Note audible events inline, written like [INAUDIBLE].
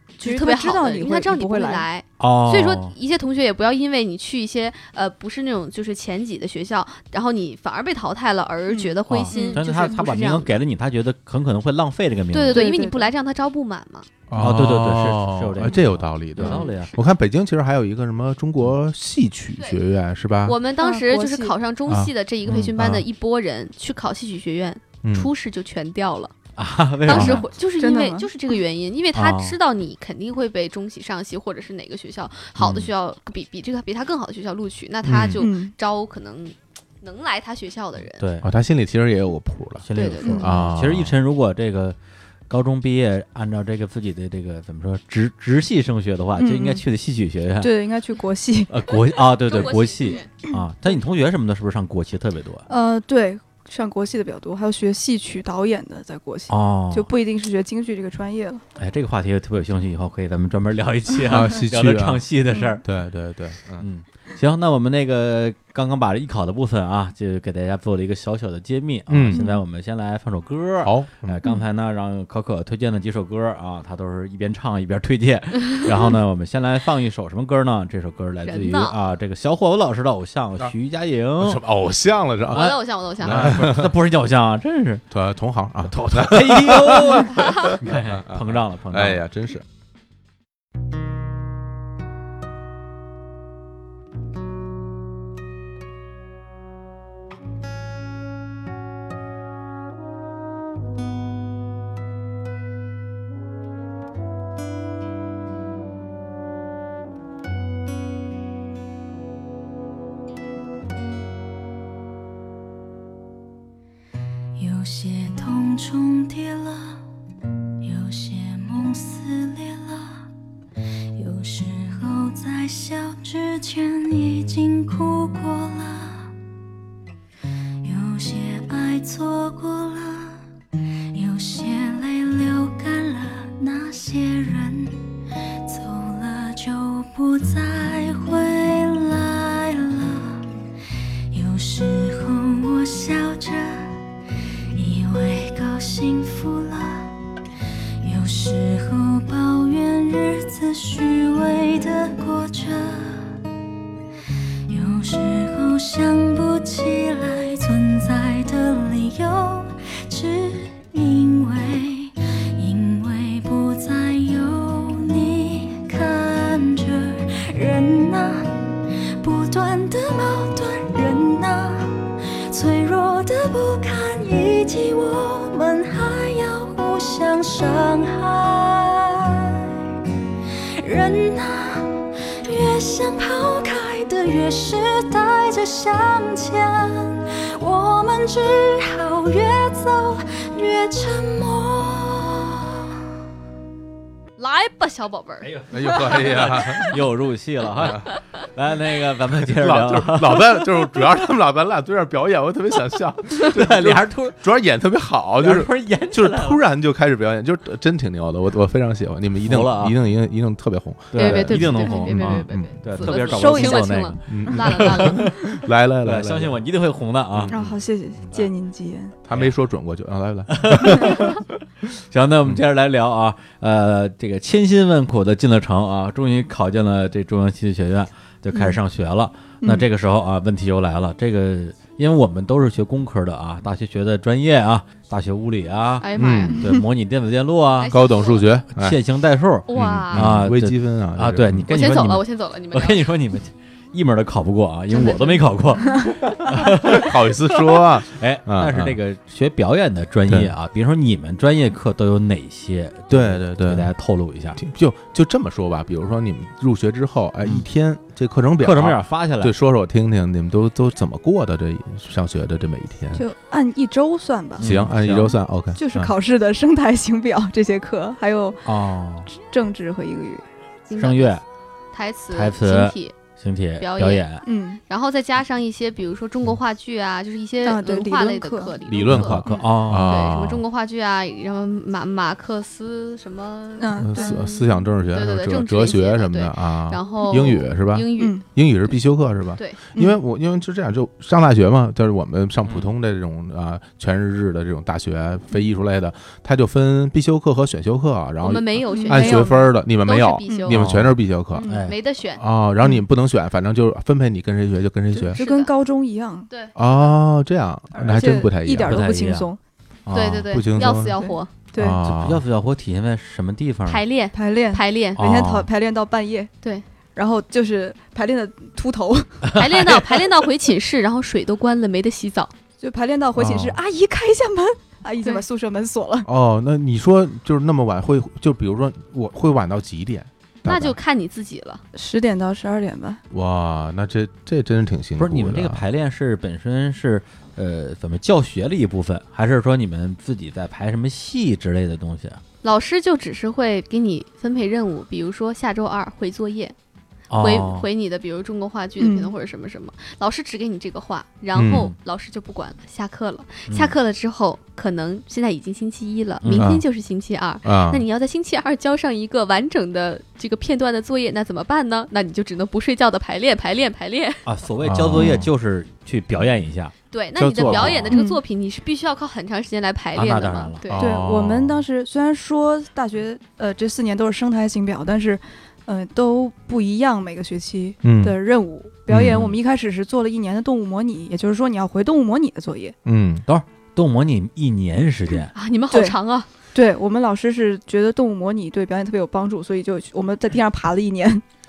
就其是实特别他知好道的，你因为会他知道你你不不会会来来，哦，所以说一些同学也不要因为你去一些呃不是那种就是前几的学校，然后你反而被淘汰了而觉嗯得灰哦心。但就是是他不他把这名样额的给了你，他觉得很可能会浪费这个名额。对对对对，因为对你不对来这样他招不满嘛。哦对对对是是有这个啊这有道理的，有道理啊。我看北京其实还有一个什么中国戏曲学院是吧？我们当时国就是戏考上中戏的这一个嗯培训班啊的一波人去考戏曲学院，嗯初试就全掉了。啊，为当啥时呢？会就是真因的为吗就是这个原因，因为他哦知道你肯定会被中戏、上戏或者是哪个学校好嗯的学校比比这个比他更好的学校录取，那他嗯就嗯，招可能能来他学校的人。对，哦啊，他心里其实也有个谱了心里有对对数对啊。啊。其实一晨如果这个高中毕业，按照这个自己的这个怎么说直直系升学的话，就应该嗯嗯去的戏曲学院。对，应该去国戏。呃，国啊，对对，中国国戏戏啊，但你同学什么的，是不是上国戏特别多？啊 [LAUGHS] 呃，对，上国戏的比较多，还有学戏曲导演的在国戏，哦，就不一定是学京剧这个专业了。哎，这个话题我特别有兴趣，以后可以咱们专门聊一期啊，啊，戏曲聊聊啊唱戏的事儿。对对对，嗯，嗯，行，那我们那个刚刚把艺考的部分啊，就给大家做了一个小小的揭秘啊。嗯现在我们先来放首歌。好，哎，刚才呢，让可可推荐了几首歌啊，他都是一边唱一边推荐。然后呢，我们先来放一首什么歌呢？这首歌来自于人呢啊，这个小伙子老师的偶像啊徐佳莹。什么 [LAUGHS] 偶像了是吧？我的偶像，我的偶像，啊，不是那不是你偶像啊，真 [LAUGHS] 是，同同行啊，同哎呦，啊你 [LAUGHS] 看膨胀了，膨胀了。哎呀，真是有些痛重叠了，有些梦撕裂了，有时候在笑之前已经哭过了，有些爱错过了，有些泪流干了，那些人走了就不再回来了。有时候我笑着。以为够幸福了，有时候抱怨日子虚伪的过着，有时候想不起来存在的理由，只因为因为不再有你看着人呐、不断的矛盾人呐、脆弱的不堪，以及我们还要互相伤害。人啊，越想抛开的，越是带着向前。我们只好越走越沉默。来吧，小宝贝儿，哎呦哎呀， [LAUGHS] 又入戏了哈。 [LAUGHS] 来，那个咱们接着老聊就啊， [LAUGHS] 是老在就是主要是他们老咱俩对着表演，我特别想笑， [LAUGHS] 对，俩人突然主要演特别好，[LAUGHS] 哦就是突然演就是突然就开始表演，就是真挺牛的，我我非常喜欢，你们一定服了啊一定一定一定特别红，别别，对一定不起能红别别别啊别！别嗯对，别别，特别是找收不清了到清那个，，嗯，了烂了烂了，来来来，对，来相信我，你一定会红的啊。嗯啊，好，谢谢，借您吉言。他没说准过就啊，[LAUGHS] 来来，行，那我们接着来聊啊，呃，这个千辛万苦的进了城啊，终于考进了这中央戏剧学院，就嗯开始上学了。那这个时候啊，问题又来了，这个因为我们都是学工科的啊，大学学的专业啊，大学物理啊，哎呀妈呀，对，模拟电子电路啊哎，高等数学，哎线性代数嗯哇！啊微对积分啊啊，这对是你我跟你先说走你了，们我，先走了，你们我聊跟你说你们一门都考不过啊，因为我都没考 [LAUGHS] 过。 [LAUGHS] 好意思说哎啊，哎，嗯但是这个学表演的专业啊，比如说你们专业课都有哪些？对对对给大家透露一下。挺就就这么说吧，比如说你们入学之后，哎，一天这课程表，嗯课程表发下来，对，说说我听听，你们都都怎么过的这一上学的这每一天？就按一周算吧，行，按一嗯行周算，OK，就是嗯考试的生态型表这些课，还有哦，政治和英语。嗯声乐、台词、台词形体，形体、表表演演，嗯，然后再加上一些，比如说中国话剧啊，就是一些啊对文化类的理论课课，理论论课可嗯啊对，哦，什么中国话剧啊，什么马马克思什么，嗯，呃对，思思想政治学、对对对哲政治哲一些学的什么对的啊，然后英语是吧？英语嗯，英语是必修课是吧？对，嗯因为我因为就这样，就上大学嘛，就是我们上普通的这种啊全日制的这种大学，非艺术类的，它就分必修课和选修课，啊然我后们没有学嗯按没有学分儿的，你们没有都，是必嗯修你们全都是必修课嗯哎，没得选，哦，然后你们不能选，反正就是分配你跟谁学就跟谁学就是跟的高中一样，对哦，这样那还而且真不太一点样儿都不太不一轻样松。嗯啊，对对不轻对，松要死要活，对，啊要死要活体现在什么地方嗯呢？排练排练，[LAUGHS] 排练哦每天跑排练到半夜。对，然后就是排练的秃头，排练到排练到回寝室，然后水都关了，没得洗澡，就排练到回寝室，哦阿姨开一下门，阿姨就对把宿舍门锁了。哦，那你说就是那么晚会，就比如说我会晚到几点？大那概就看你自己了。十点到十二点吧。哇，那这这真是挺辛苦不的。是你们这个排练是本身是呃怎么教学的一部分，还是说你们自己在排什么戏之类的东西啊？老师就只是会给你分配任务，比如说下周二回作业，回哦回你的，比如中国话剧的嗯评论或者什么什么，老师只给你这个话，然后嗯老师就不管了，下课了。嗯下课了之后，可能现在已经星期一了，嗯明啊天就是星期二。啊，那你要在星期二交上一个完整的这个片段的作业，那怎么办呢？那你就只能不睡觉的排练、排练、排练。啊，所谓交作业哦就是去表演一下， [LAUGHS] 对，那你就的做表了演的这个嗯作品，你是必须要靠很长时间来排啊练那的当然嘛了？对，哦对我们当时虽然说大学呃这四年都是生态型表，但是呃都不一样，每个学期嗯的任务、表演，嗯我们一开始是做了一年的动物模拟，也就是说你要回动物模拟的作业。嗯动模拟一年时间，啊，你们好对长啊！对我们老师是觉得动物模拟对表演特别有帮助，所以就我们在地上爬了一年。